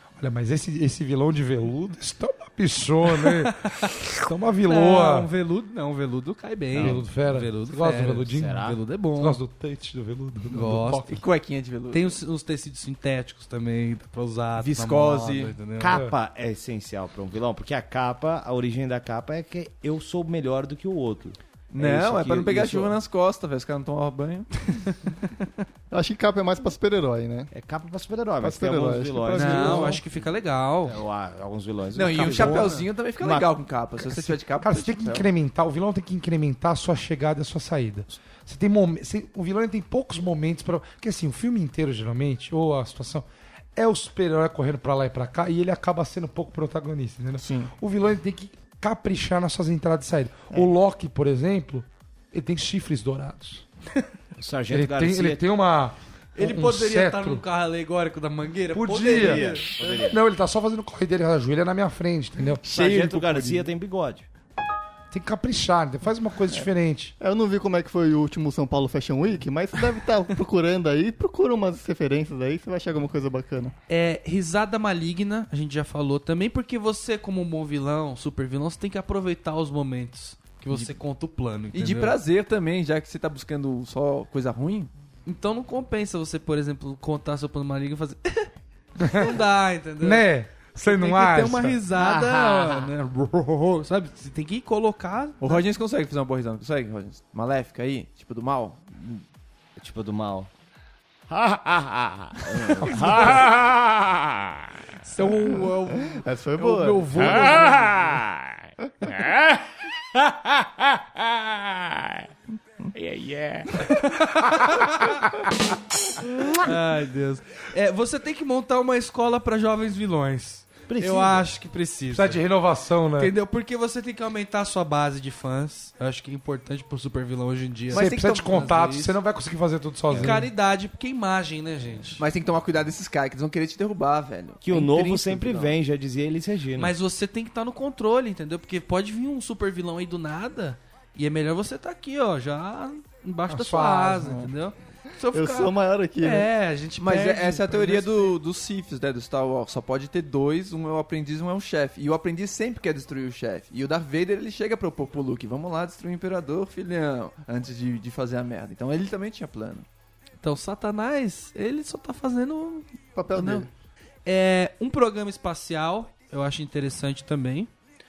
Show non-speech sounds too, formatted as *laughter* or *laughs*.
Olha, mas esse, esse vilão de veludo, isso tá uma pichona, hein? Isso tá uma Não, viloa. um veludo não, um veludo cai bem. Veludo fera? Veludo Você gosta do fera. veludinho? Será? Veludo é Você bom. gosta do touch do veludo? Do- do Gosto. toque? E cuequinha de veludo? um Tem os, os tecidos sintéticos também, dá pra usar. tá na Viscose. moda, né? entendeu? Capa é essencial pra um vilão, porque a capa, a origem da capa é que eu sou melhor do que o outro. isso Não, é, aqui, pra não pegar isso- chuva nas costas, velho. Os caras não tomam banho. eu acho que capa é mais pra super-herói, né? É capa pra super-herói, Pra mas tem super-herói, alguns acho que vilões. pra Não, acho que fica legal. Eu a- Alguns vilões. Não, e é Capa- né? o chapeuzinho também fica Uma- legal com capa. Se você tiver de capa, Cara, você você tem que chapéu. incrementar, o vilão tem que incrementar a sua chegada e a sua saída. Você tem momen- você- o vilão ele tem poucos momentos para, porque assim, o filme inteiro geralmente ou a situação é o super-herói correndo pra lá e pra cá e ele acaba sendo pouco protagonista, entendeu? Sim. O vilão ele tem que caprichar nas suas entradas e saídas. É. O Loki, por exemplo, ele tem chifres dourados. O Sargento Ele tem, Garcia. é ele tem uma É. Ele um poderia estar cetro. num carro alegórico da mangueira? Podia. Não, ele tá só fazendo o corre dele, a joelha na minha frente, entendeu? Sargento Garcia tem bigode. É Tem que caprichar, entendeu? faz uma É. coisa diferente. Eu não vi como é que foi o último São Paulo Fashion Week, mas você deve estar procurando aí. Procura umas referências aí, você vai achar alguma coisa bacana. É, risada maligna, a gente já falou também, porque você, como um bom vilão, super vilão, você tem que aproveitar os momentos que você conta o plano. E de entendeu? prazer também, já que você tá buscando só coisa ruim. Então não compensa você, por exemplo, contar seu plano maligno e fazer. *laughs* não dá, entendeu? Né? Você Tem não que acha? ter uma Ah. risada, né? *laughs* Sabe? Você tem que colocar. O Rogers consegue fazer uma boa risada, não consegue, Rogers? Maléfica aí, tipo do mal. Tipo do mal. Seu, Essa foi o boa. meu vô. E aí? yeah. *laughs* Ai, Deus. É, você tem que montar uma escola pra jovens vilões. Precisa. Eu acho que precisa. Precisa de renovação, né? Entendeu? Porque você tem que aumentar a sua base de fãs. Eu acho que é importante pro super vilão hoje em dia. Você tem que precisa de um tomar- contatos, fazer você não vai conseguir fazer tudo E sozinho. caridade, porque é imagem, né, gente? Mas tem que tomar cuidado desses caras, que eles vão querer te derrubar, velho. Que É o novo intrínseco, sempre não. vem, já dizia Elis Regina. Mas você tem que estar no controle, entendeu? Porque pode vir um super vilão aí do nada. E é melhor você estar aqui, ó, já embaixo Na da sua sua asa, asa, né? entendeu? Se eu Eu ficar- sou maior aqui, né? É, a gente Mas perde, é- essa é a perde teoria esse- do, dos Siths, né? Do Star Wars. Só pode ter dois, um é o aprendiz e um é o chefe. E o aprendiz sempre quer destruir o chefe. E o Darth Vader, ele chega pro, pro Luke, vamos lá destruir o Imperador, filhão, antes de, de fazer a merda. Então ele também tinha plano. Então, Satanás, ele só tá fazendo O papel Não. dele. é, um programa espacial, eu acho interessante também.